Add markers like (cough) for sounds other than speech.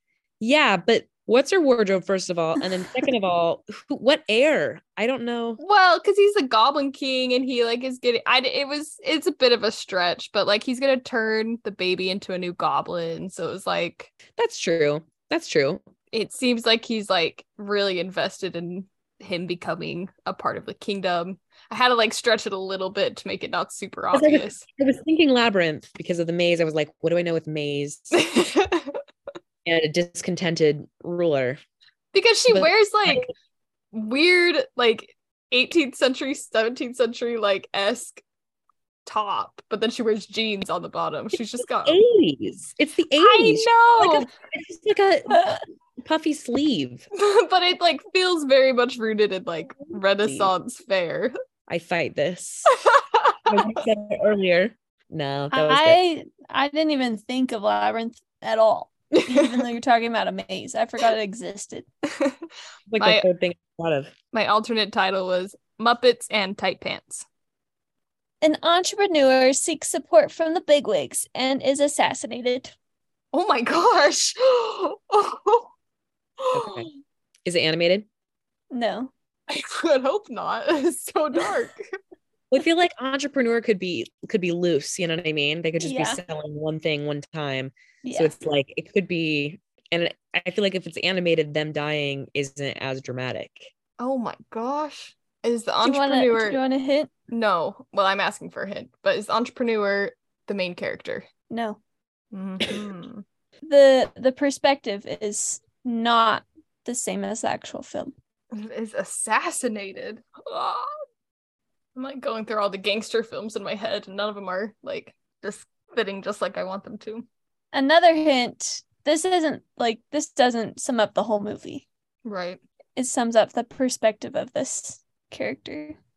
yeah, but what's her wardrobe first of all, and then second of all, who, what heir? I don't know. Well, because he's the Goblin King and he like is getting. I d- it was it's a bit of a stretch, but like he's gonna turn the baby into a new goblin. So it was like That's true. That's true. it seems like he's like really invested in him becoming a part of the kingdom. I had to like stretch it a little bit to make it not super was like, obvious. I was thinking labyrinth because of the maze. I was like, what do I know with maze (laughs) because and a discontented ruler? she But- wears like weird like 18th century 17th century like esque top but then she wears jeans on the bottom she's just got Eighties. It's the eighties. i know like It's just like a puffy sleeve. (laughs) but it like feels very much rooted in like renaissance fair I fight (laughs) this. I said it earlier. No, (laughs) that was good. I I didn't even think of labyrinth at all. Even though you're talking about a maze, I forgot it existed. like my- the third thing I thought of. (laughs) my alternate title was muppets and tight pants An entrepreneur seeks support from the bigwigs and is assassinated. oh my gosh Okay. Is it animated? No. (gasps) i would hope not (laughs) it's so dark I feel like entrepreneur could be could be loose. You know what I mean? They could just Yeah. be selling one thing one time. Yeah. So it's like it could be, and I feel like if it's animated, them dying isn't as dramatic. oh my gosh is the do you wanna- do entrepreneur you want to hit? no well i'm asking for a hint but is the entrepreneur the main character No. Mhm. The the perspective is not the same as the actual film. is assassinated. Ah. I'm like going through all the gangster films in my head, and none of them are like just fitting just like I want them to. Another hint, this isn't like this doesn't sum up the whole movie. Right. It sums up the perspective of this character.